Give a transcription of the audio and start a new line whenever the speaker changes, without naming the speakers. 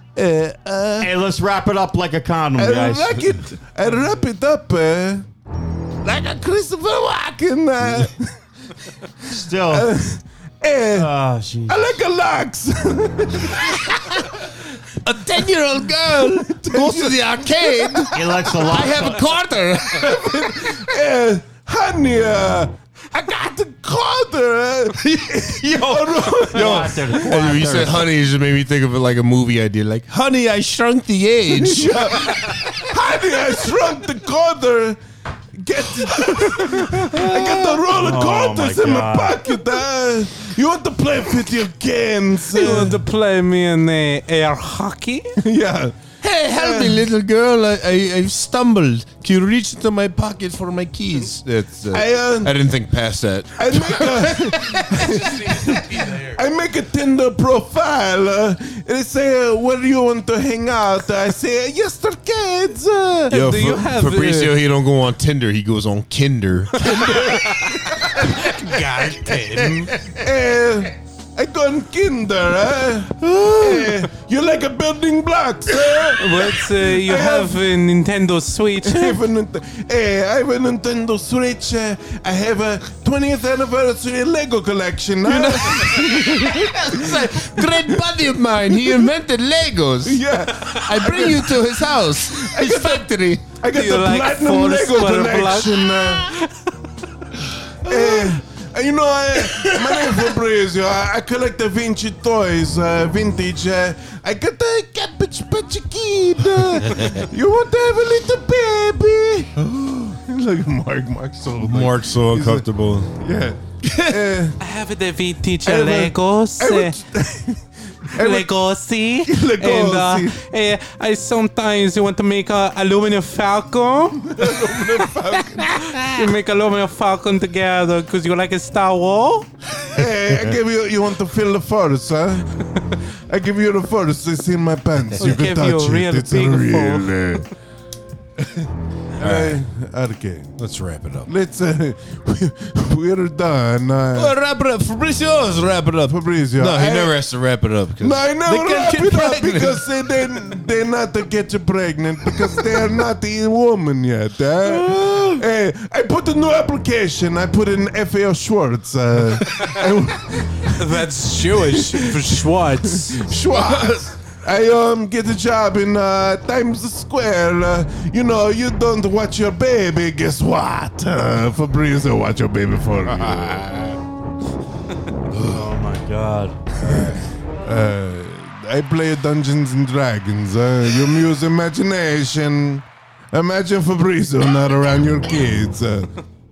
Uh, uh,
Hey, let's wrap it up like a condom,
I
guys.
like it. I wrap it up. Uh, like a Christopher Walken. Uh,
Still.
eh,
Oh jeez.
I like a lux.
A 10 year old girl goes to the arcade.
He likes a lot.
I have a quarter.
Eh, honey, uh, I got eh. the quarter. Uh,
Go out there.
And you said, honey, it just made me think of it like a movie idea. Like, honey, I shrunk the age.
Honey, I shrunk the quarter. Get I got the roll of
Oh,
quarters
my
in my
God.
pocket. Uh, you want to play video games?
You want
Uh,
to play me in uh, air hockey?
yeah. Uh,
hey, help me, little girl. I, I, I've stumbled. Can you reach into my pocket for my keys? That's, uh,
I, uh,
I didn't think past that.
I make a, I make a Tinder profile. Uh, and they say, uh, where do you want to hang out? I say, yesterday. Uh,
Yo,
Do you
Fa-
have,
Fabrizio,
uh,
he don't go on Tinder. He goes on Kinder.
God damn.
Eh, I gone kinder, eh? Eh, you like a building block, sir?
But uh, you have a Nintendo Switch.
I have a, Nint- eh, I have a Nintendo Switch. eh, I have a 20th anniversary Lego collection. huh?
Great buddy of mine. He invented Legos.
yeah,
I bring you to his house, his factory.
I got
You
the
like
platinum
four
Lego
square
collection. eh. Eh, Uh, You know, I, my name is Fabrizio. I, I collect the vintage toys, uh, vintage. Uh, I got a cabbage patch kid. Uh, you want to have a little baby? Look at Mark. Mark's so like-
Mark's so uncomfortable.
Yeah. Uh,
I have the vintage
I would-
Legos.
I would-
eh, Legosi. And, uh, eh, I sometimes you want to make a aluminum falcon. you make aluminum falcon together because you like a Star Wars.
Hey, I give you. You want to feel the force, huh? I give you the force. It's in my pants.
We
You can
give you
touch
a real
it. It's
big
real.
right.
uh, okay,
let's wrap it up.
Let's. Uh, we, we're done.
Well,
Uh,
wrap it up. Fabrizio always wrap it up.
Fabrizio.
No, he
I-
never has to wrap it up. 'cause-
no, I never
They
wrap
can't get
it up
pregnant.
because they, they they're not to get you pregnant because they are not a woman yet. huh? hey, I put a new application. I put in FAO Schwartz. Uh,
That's Jewish for Schwartz.
Schwartz. I um get a job in uh, Times Square. Uh, you know, you don't watch your baby. Guess what? Uh, Fabrizio will watch your baby for you.
oh my god.
Uh, I play Dungeons and Dragons. Uh, you use imagination. Imagine Fabrizio not around your kids. Uh,